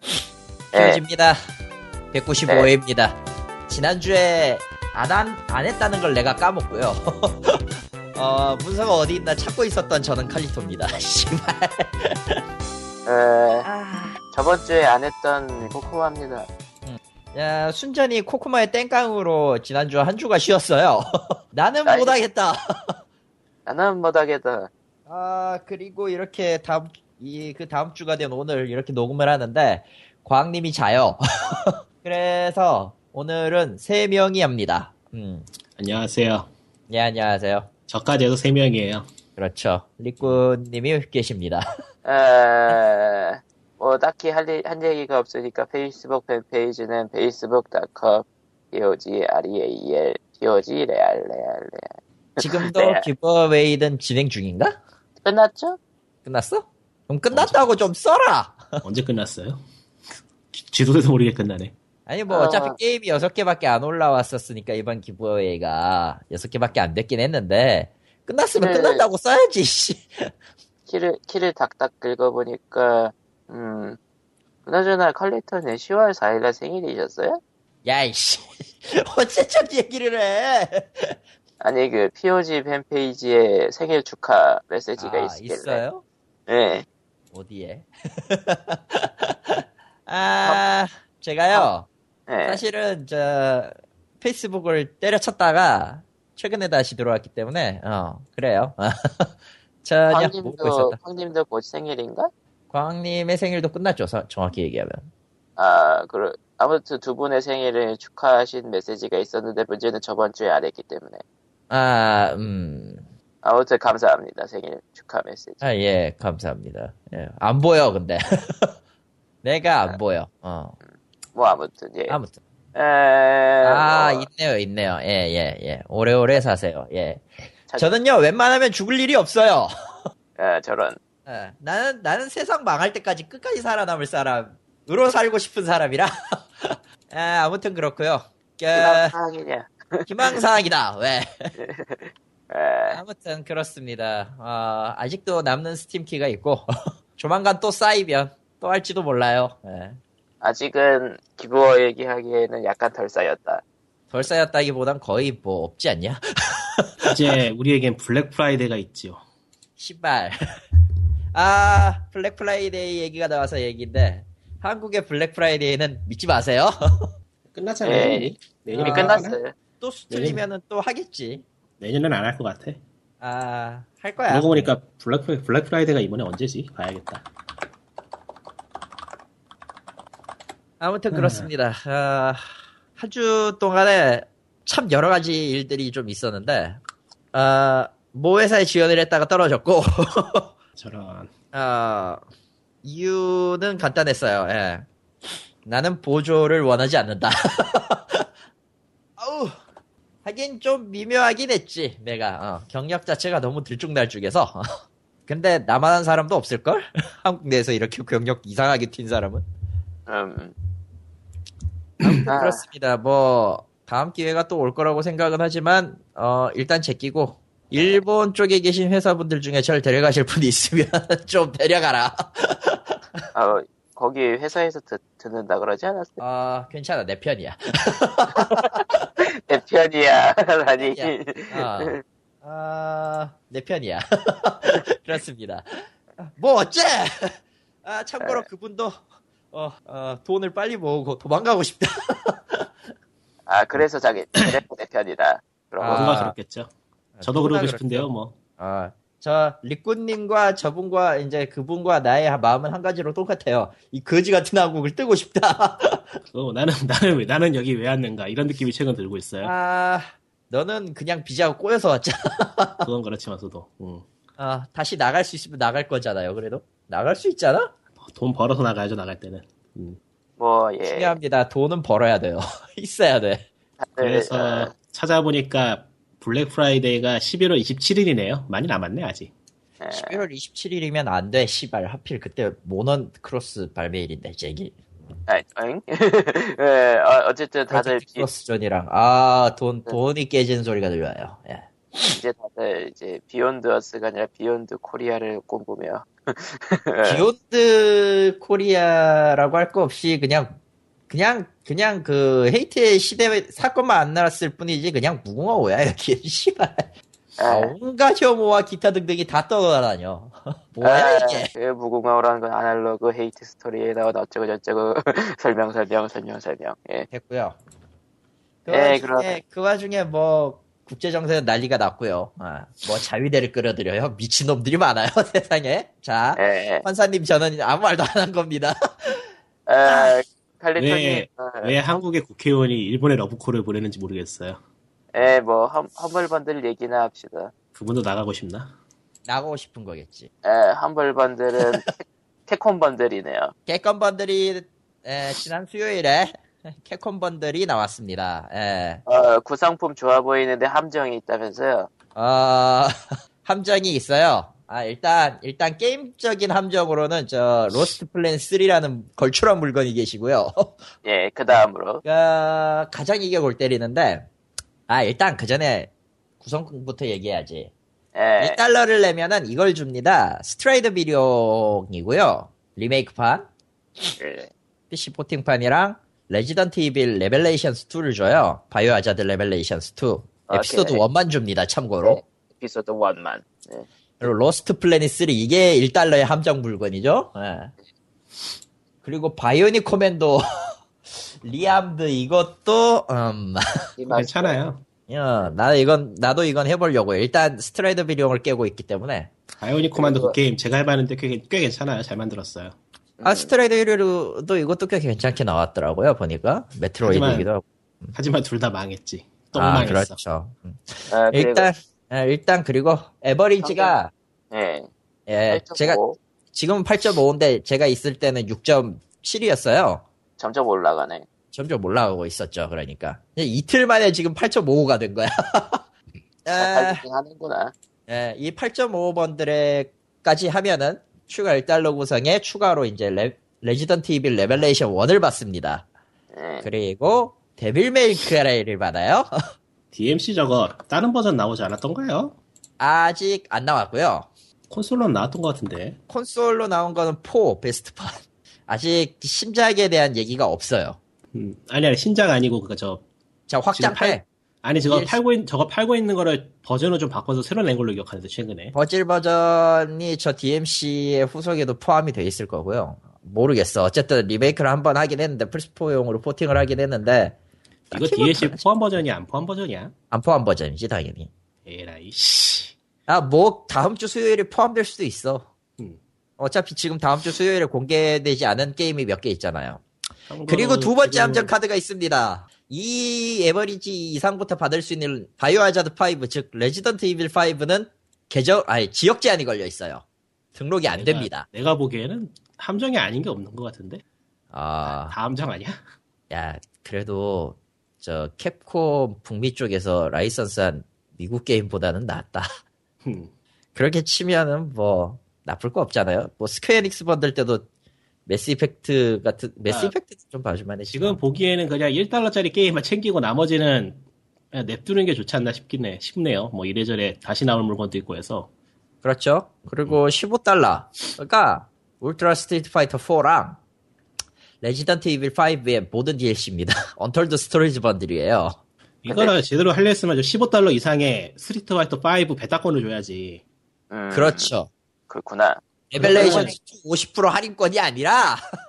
키워집니다. 195회입니다. 지난주에 안, 한- 안 했다는 걸 내가 까먹고요. 어, 문서가 어디 있나 찾고 있었던 저는 칼리토입니다. 씨발. 예. 저번 주에 안 했던 코코마입니다. 야, 순전히 코코마의 땡깡으로 지난주 한 주가 쉬었어요. 나는 아이. 못하겠다. 나는 못하겠다. 아, 그리고 이렇게 다음, 이, 그 다음 주가 된 오늘 이렇게 녹음을 하는데, 과학님이 자요. 그래서 오늘은 세명이 합니다. 음. 안녕하세요. 예, 안녕하세요. 저까지 해서 3명이에요. 그렇죠. 리꾸님이 계십니다. 에, 뭐 딱히 할, 일- 한 얘기가 없으니까 페이스북 팬페이지는 facebook.com dog real dog 레알 레알 레알 지금도 네. 기브웨이든 진행 중인가? 끝났죠? 끝났어? 그럼 끝났다고 좀 써라! 언제 끝났어요? 지- 지도에서 모르게 끝나네. 아니, 뭐, 어. 어차피 게임이 6개밖에 안 올라왔었으니까, 이번 기브웨이가 6개밖에 안 됐긴 했는데, 끝났으면 네. 끝났다고 써야지, 씨. 키를 키를 닥닥 긁어보니까 음 그나저나 컬리터는 10월 4일날 생일이셨어요? 야이씨. 언제적 얘기를 해! 아니 그 POG 팬페이지에 생일 축하 메시지가 아, 있길래 있어요? 네. 어디에? 아, 어. 제가요, 네. 사실은, 저, 페이스북을 때려쳤다가, 최근에 다시 들어왔기 때문에, 어, 그래요. 전혀 모르고 황님도 있었다. 황님도 곧 생일인가? 광님의 생일도 끝났죠, 서- 정확히 얘기하면. 아, 그래. 아무튼 두 분의 생일을 축하하신 메시지가 있었는데 문제는 저번 주에 안 했기 때문에. 아, 음, 아무튼 감사합니다. 생일 축하 메시지. 아, 예, 감사합니다. 예, 안 보여, 근데. 내가 안 보여, 어. 뭐 아무튼 예. 아무튼. 에, 아, 뭐, 있네요, 있네요. 예, 예, 예. 오래오래 사세요, 예. 자- 저는요, 웬만하면 죽을 일이 없어요. 에, 저런. 예, 나는, 나는 세상 망할 때까지 끝까지 살아남을 사람으로 살고 싶은 사람이라. 예, 아무튼 그렇고요 이런 예, 상황이냐. 희망사항이다, 왜. 에, 아무튼 그렇습니다. 어, 아직도 남는 스팀 키가 있고 조만간 또 쌓이면 또 할지도 몰라요. 예. 아직은 기부어 얘기하기에는 약간 덜 쌓였다. 덜 쌓였다기보단 거의 뭐 없지 않냐? 이제 우리에겐 블랙 프라이데이가 있지요. 신발. 아 블랙 프라이데이 얘기가 나와서 얘기인데 한국의 블랙 프라이데이는 믿지 마세요. 끝났잖아요. 예. 이미. 이미 아, 끝났어요. 또 수틀리면은 또 하겠지. 내년엔 안 할 것 같아. 아할 거야. 그러고 보니까 블랙, 프라- 블랙 프라이데이가 이번에 언제지? 봐야겠다. 네. 아무튼 그렇습니다. 한 주 동안에 참 여러 가지 일들이 좀 있었는데 아, 모 회사에 지원을 했다가 떨어졌고 저런. 아, 이유는 간단했어요. 예. 나는 보조를 원하지 않는다. 아우, 하긴 좀 미묘하긴 했지. 내가 어, 경력 자체가 너무 들쭉날쭉해서. 근데 나만 한 사람도 없을걸? 한국 내에서 이렇게 경력 이상하게 튄 사람은? 음. 아, 그렇습니다. 뭐 다음 기회가 또 올 거라고 생각은 하지만 어, 일단 제끼고 일본 쪽에 계신 회사분들 중에 절 데려가실 분이 있으면 좀 데려가라. 아, 거기 회사에서 듣, 듣는다 그러지 않았어요? 아 괜찮아 내 편이야. 내 편이야. 아니. 내 아, 아, 내 편이야. 그렇습니다. 뭐 어째? 아 참고로 그분도 어, 어, 돈을 빨리 모으고 도망가고 싶다. 아, 그래서 자기 그래서 내 편이다. 그런 거. 아. 누가 그렇겠죠. 저도 그러고 누구나 싶은데요, 뭐. 아, 저 리꾸님과 저분과 이제 그분과 나의 마음은 한 가지로 똑같아요. 이 거지 같은 한국을 뜨고 싶다. 그거 뭐. 어, 나는, 나는 왜, 나는 여기 왜 왔는가. 이런 느낌이 최근 들고 있어요. 아, 너는 그냥 비자고 꼬여서 왔잖아. 그건 그렇지만서도. 음. 아, 다시 나갈 수 있으면 나갈 거잖아요. 그래도 나갈 수 있잖아. 돈 벌어서 나가야죠, 나갈 때는. 음. 뭐 예. 중요합니다. 돈은 벌어야 돼요. 있어야 돼. 네, 다들, 어, 그래서 찾아보니까 블랙 프라이데이가 11월 27일이네요. 많이 남았네, 아직. 11월 27일이면 안 돼. 시발 하필 그때 모넌 크로스 발매일인데 제기. 아, 응? 예, 어, 어쨌든 다들 프로젝트 크로스전이랑 아, 돈 돈이 깨지는 소리가 들려요. 예. 비- 이제 다들 이제 비욘드 어스가 아니라 비욘드 코리아를 꿈꾸며 네. 예. 비욘드 코리아라고 할 거 없이 그냥 그냥 그냥 그 헤이트의 시대 사건만 안 나왔을 뿐이지 그냥 무궁화 오야 여기 씨발 아, 온갖 혐오와 기타 등등이 다 떠다녀 뭐야 이게 그 무궁화호라는 건 아날로그 헤이트 스토리에 나온 어쩌고 저쩌고 설명 설명 설명 설명. 예. 됐고요 그 예, 와중에 그러네. 그 와중에 뭐 국제 정세는 난리가 났고요 아, 뭐 자위대를 끌어들여요 미친 놈들이 많아요 세상에 자 예, 예. 환사님 저는 아무 말도 안 한 겁니다 아, 칼리토님. 네. 왜, 어, 왜 한국의 국회의원이 일본에 러브콜을 보내는지 모르겠어요. 예, 뭐 험, 험블번들 얘기나 합시다. 그분도 나가고 싶나? 나가고 싶은 거겠지 예, 험블번들은 캐콘번들이네요. 개건 번들이 에, 지난 수요일에 캡콤 번들이 나왔습니다. 예. 어, 구상품 좋아 보이는데 함정이 있다면서요. 어, 함정이 있어요. 아, 일단 일단 게임적인 함정으로는 저 로스트 플랜 3라는 걸출한 물건이 계시고요. 예, 그 다음으로. 어, 가장 이게 골 때리는데 아, 일단 그 전에 구성부터 얘기해야지. 예, 1달러를 내면은 이걸 줍니다. 스트라이드 비룡이고요. 리메이크판, 예, PC 포팅판이랑 레지던트 이빌 레벨레이션스 2를 줘요. 바이오 하자드 레벨레이션스 2. 에피소드 오케이. 1만 줍니다. 참고로. 에피소드 1만. 예. 그리고 로스트 플래닛 3 이게 1달러의 함정 물건이죠. 예. 그리고 바이오닉 코맨도 리암드 이것도 음, 이 맛- 괜찮아요. 야, 나 이건 나도 이건 해보려고요. 일단 스트라이드 비룡을 깨고 있기 때문에 바이오닉 코만도 그리고- 그 게임 제가 해봤는데 꽤, 꽤 괜찮아요. 잘 만들었어요. 네. 아 스트라이드 비룡도 이것도 꽤 괜찮게 나왔더라고요. 보니까 메트로이드이기도 하고 하지만 둘 다 망했지. 똥 아 망했어. 그렇죠. 음. 아, 그리고- 일단 예, 일단 그리고 에버리지가 예. 예, 제가 팔점오. 지금은 8.5인데 제가 있을 때는 6.7이었어요. 점점 올라가네. 점점 올라가고 있었죠. 그러니까 이제 이틀 만에 지금 8.55가 된 거야. 아, 에, 발등 아, 하는구나. 예, 이 8.5번들에까지 하면은 추가 1달러 구성에 추가로 이제 레, 레지던트 이빌 레벨레이션 1을 받습니다. 예. 그리고 데빌 메이크라이를 받아요. DMC 저거 다른 버전 나오지 않았던가요? 아직 안 나왔고요. 콘솔로 나왔던 것 같은데. 콘솔로 나온 거는 4 베스트판. 아직 신작에 대한 얘기가 없어요. 음, 아니 아니 신작 아니고 그거 저 자, 지금 확장팩. 팔- 아니 저거 DLC. 팔고 있, 저거 팔고 있는 거를 버전을 좀 바꿔서 새로 낸 걸로 기억하는데 최근에. 버질 버전이 저 DMC의 후속에도 포함이 돼 있을 거고요. 모르겠어. 어쨌든 리메이크를 한 번 하긴 했는데 플스4용으로 포팅을 하긴 했는데 아, 이거 DLC 포함 버전이야 안 포함 버전이야? 안 포함 버전이지 당연히. 에라이 씨. 아 뭐 다음 주 수요일에 포함될 수도 있어. 음. 어차피 지금 다음 주 수요일에 공개되지 않은 게임이 몇 개 있잖아요. 어, 그리고 두 번째 함정 카드가 있습니다. 이 에버리지 이상부터 받을 수 있는 바이오하자드 5, 즉 레지던트 이빌 5는 계정 아니 지역 제한이 걸려 있어요. 등록이 안 됩니다. 내가, 보기에는 함정이 아닌 게 없는 것 같은데. 아. 다 함정 아니야? 야, 그래도 저 캡콤 북미 쪽에서 라이선스한 미국 게임보다는 낫다. 음. 그렇게 치면은 뭐 나쁠 거 없잖아요. 뭐 스퀘어닉스 번들 때도 메스 이펙트 같은 메스 아, 이펙트 좀 뭐. 봐주만 해. 지금 보기에는 그냥 1달러짜리 게임만 챙기고 나머지는 그냥 냅두는 게 좋지 않나 싶긴 해. 싶네요. 뭐 이래저래 다시 나올 물건도 있고 해서. 그렇죠. 그리고 15달러. 그러니까 울트라 스트리트 파이터 4랑 레지던트 이빌 5의 모든 DLC입니다. 언털드 스토리지 번들이에요. 이거를 제대로 하려 했으면 15달러 이상의 스트리트 화이터 5 베타권을 줘야지. 음, 그렇죠. 그렇구나. 레벨레이션 50% 할인권이 아니라